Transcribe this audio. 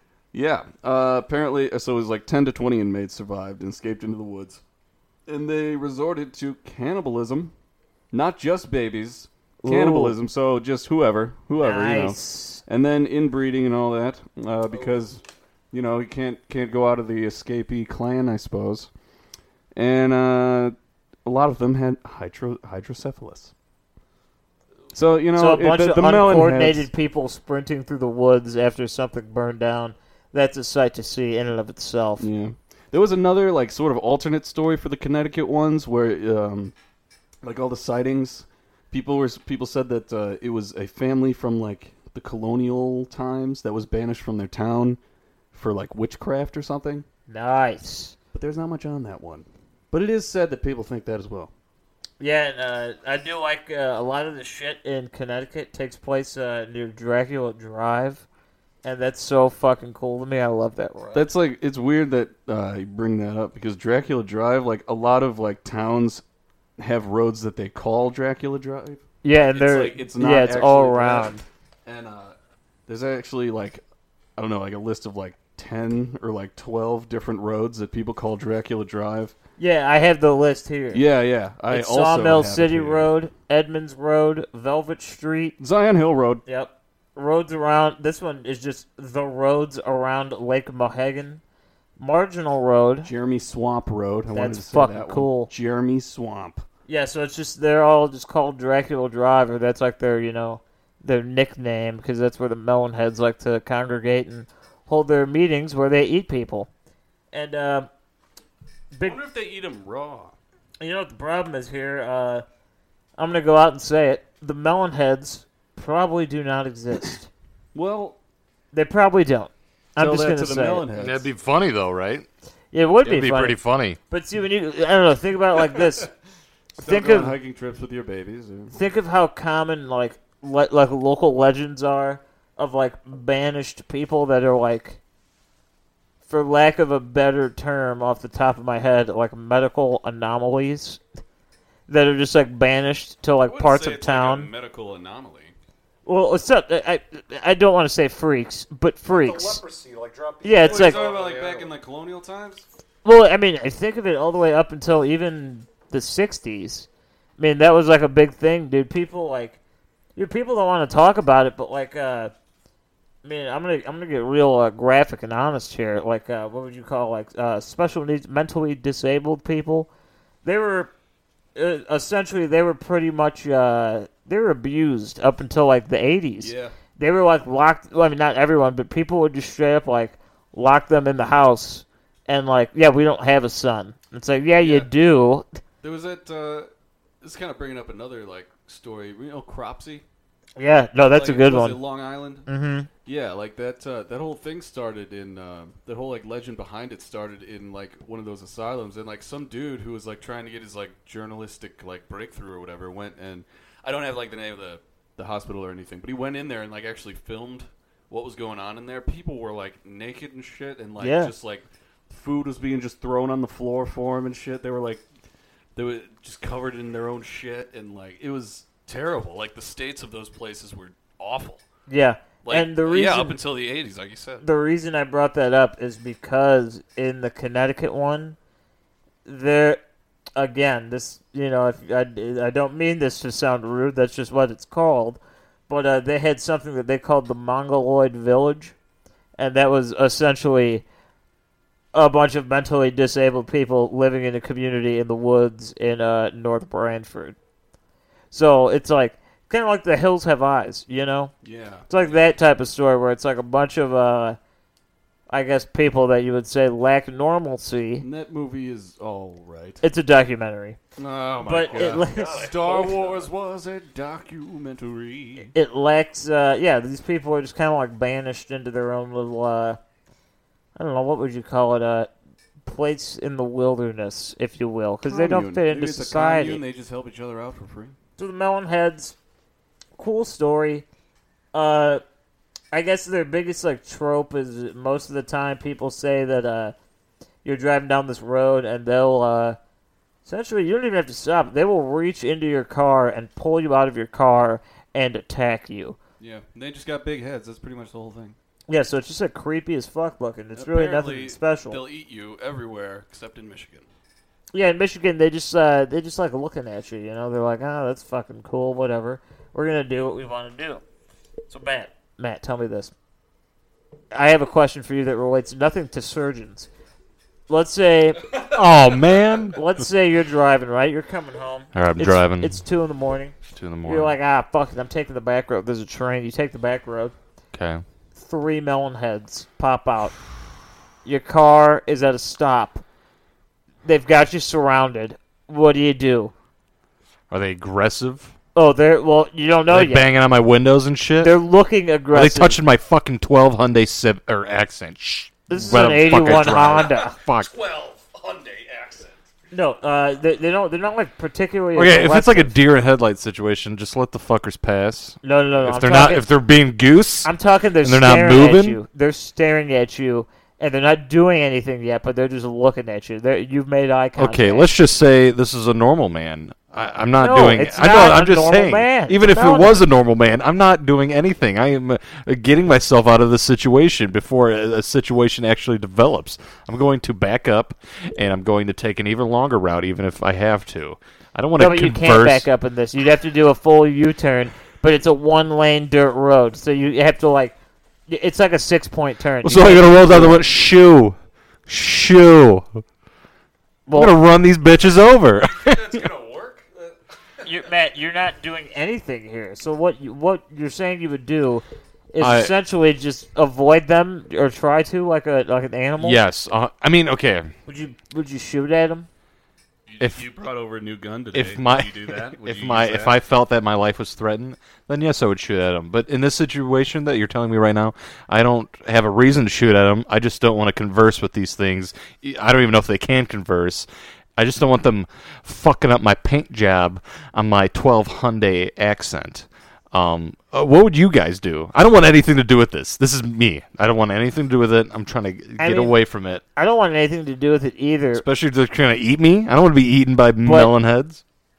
yeah. Uh, apparently, so it was like ten to twenty inmates survived and escaped into the woods, and they resorted to cannibalism, not just babies, cannibalism. So just whoever, whoever, you know. nice. and then inbreeding and all that uh, because you know he can't can't go out of the escapee clan, I suppose. And uh, a lot of them had hydro- hydrocephalus. So you know, So a it- bunch the, of the melon uncoordinated heads- people sprinting through the woods after something burned down. That's a sight to see in and of itself. Yeah. There was another like sort of alternate story for the Connecticut ones where um, like all the sightings, people were people said that uh, it was a family from like the colonial times that was banished from their town for like witchcraft or something. Nice. But there's not much on that one. But it is said that people think that as well. Yeah, and, uh, I do like uh, a lot of the shit in Connecticut takes place uh, near Dracula Drive, and that's so fucking cool to me. I love that world. That's like it's weird that uh, you bring that up because Dracula Drive, like a lot of like towns, have roads that they call Dracula Drive. yeah, and it's they're like- it's not yeah, it's all actually that. around. and uh, there's actually like I don't know, like a list of like ten or like twelve different roads that people call Dracula Drive. Yeah, I have the list here. Yeah, yeah. I it's also Sawmill have it City here. Road, Edmonds Road, Velvet Street. Zion Hill Road. Yep, roads around. This one is just the roads around Lake Mohegan, Marginal Road. Jeremy Swamp Road. I wanted That's to say fucking that one. cool. Jeremy Swamp. Yeah, so it's just they're all just called Dracula Drive, or that's like their you know their nickname because that's where the melon heads like to congregate and hold their meetings where they eat people. And uh, big, if they eat them raw. you know what the problem is here? Uh, I'm gonna go out and say it: the melon heads probably do not exist. Well, they probably don't. I'm tell just that gonna to the say melon it. heads. That'd be funny though, right? it would It'd be funny. pretty funny. but see, when you I don't know, think about it like this. Don't think go on of hiking trips with your babies. or- think of how common like le- like local legends are of like banished people that are like for lack of a better term off the top of my head like medical anomalies that are just like banished to like parts of town. medical anomaly. well, it's not. I I- I don't want to say freaks, but freaks. leprosy, like drop. Yeah, it's like. talking about like back in the colonial times. Well, I mean, I think of it all the way up until even the '60s. I mean, that was like a big thing, dude. People like, dude, people don't want to talk about it, but like, uh, I mean, I'm gonna I'm gonna get real uh, graphic and honest here. Like, uh, what would you call like uh, special needs, mentally disabled people? They were uh, essentially they were pretty much uh, they were abused up until like the '80s Yeah. they were like locked. Well, I mean, not everyone, but people would just straight up like lock them in the house and like, yeah, we don't have a son. It's like, yeah, you Yeah. do. There was that. Uh, this is kind of bringing up another like story. You know, Cropsey. Yeah, no, that's Like, a good was it one. Long Island. Mm-hmm. Yeah, like that. Uh, that whole thing started in uh, that whole like legend behind it started in like one of those asylums, and like some dude who was like trying to get his like journalistic like breakthrough or whatever went and I don't have like the name of the the hospital or anything, but he went in there and like actually filmed what was going on in there. People were like naked and shit, and like Yeah. just like food was being just thrown on the floor for him and shit. They were like they were just covered in their own shit and like it was terrible like the states of those places were awful Yeah, like, and the reason yeah up until the 80s like you said the reason I brought that up is because in the Connecticut one, there again, this you know, if I, I don't mean this to sound rude, that's just what it's called. But uh, they had something that they called the Mongoloid Village, and that was essentially a bunch of mentally disabled people living in a community in the woods in uh, North Branford. So it's like kind of like the hills have eyes, you know. yeah It's like that type of story where it's like a bunch of, uh, I guess, people that you would say lack normalcy. and that movie is all right It's a documentary, oh my but it god lacks, star wars was a documentary it lacks. Uh, yeah, these people are just kind of like banished into their own little. Uh, I don't know what would you call it. Uh, place in the wilderness, if you will, because they don't Commune. fit Maybe into it's a society. commune, they just help each other out for free So the Melon Heads, cool story. Uh, I guess their biggest like trope is most of the time people say that uh, you're driving down this road and they'll uh, essentially you don't even have to stop. They will reach into your car and pull you out of your car and attack you. yeah they just got big heads that's pretty much the whole thing Yeah, so it's just like creepy as fuck looking. It's really nothing Apparently, special. they'll eat you everywhere except in michigan Yeah, in Michigan they just uh, they just like looking at you. You know, they're like, oh, that's fucking cool. Whatever. We're gonna do what we want to do. So Matt, Matt, tell me this. I have a question for you that relates nothing to surgeons. Let's say, Oh man! let's say you're driving, right? You're coming home. All right, I'm It's- driving. It's two in the morning. Two in the morning. You're like, ah, fuck it. I'm taking the back road. There's a train. You take the back road. okay. Three melon heads pop out. Your car is at a stop. They've got you surrounded. What do you do? Are they aggressive? Oh, they're well. You don't know Are they yet. banging on my windows and shit? They're looking Are they aggressive. touching my fucking twelve Hyundai Civ- or accent? Shh. This is Let an 'em fucking '81 drive. Honda. Fuck. 12 Hyundai accent No, uh, they, they don't. They're not like particularly. Okay, if it's like a aggressive. deer in headlight situation, just let the fuckers pass. no, no, no. If I'm they're talking, not, if they're being goose, I'm talking, they're and they're not staring at moving? you. They're staring at you, and they're not doing anything yet, but they're just looking at you. They're, you've made eye contact. Okay, let's just say this is a normal man. I, I'm not No, doing. it's I know. not I'm a just normal saying. man. Even if No, it no. was a normal man, I'm not doing anything. I am uh, getting myself out of the situation before a, a situation actually develops. I'm going to back up, and I'm going to take an even longer route, even if I have to. I don't want No, to but you converse. can't back up in this. You'd have to do a full U-turn, but it's a one-lane dirt road, so you have to like. It's like a six-point turn. You Well, so I'm can't- gonna roll down the window. Shoo, shoo. Well- I'm gonna run these bitches over. that's gonna work you Matt, you're not doing anything here. So what you, what you're saying you would do is I- essentially just avoid them or try to like a like an animal. yes. Uh, I mean, okay. Would you would you shoot at them? You, If- you brought over a new gun today, if my would you do that? Would if you my use if that? I felt that my life was threatened, then yes, I would shoot at him. But in this situation that you're telling me right now, I don't have a reason to shoot at him. I just don't want to converse with these things. I don't even know if they can converse. I just don't want them fucking up my paint job on my 12 Hyundai accent. Um, uh, what would you guys do? I don't want anything to do with this. This is me. I don't want anything to do with it. I'm trying to g- get I mean- away from it. I don't want anything to do with it either. Especially if they're trying to eat me. I don't want to be eaten by melon heads.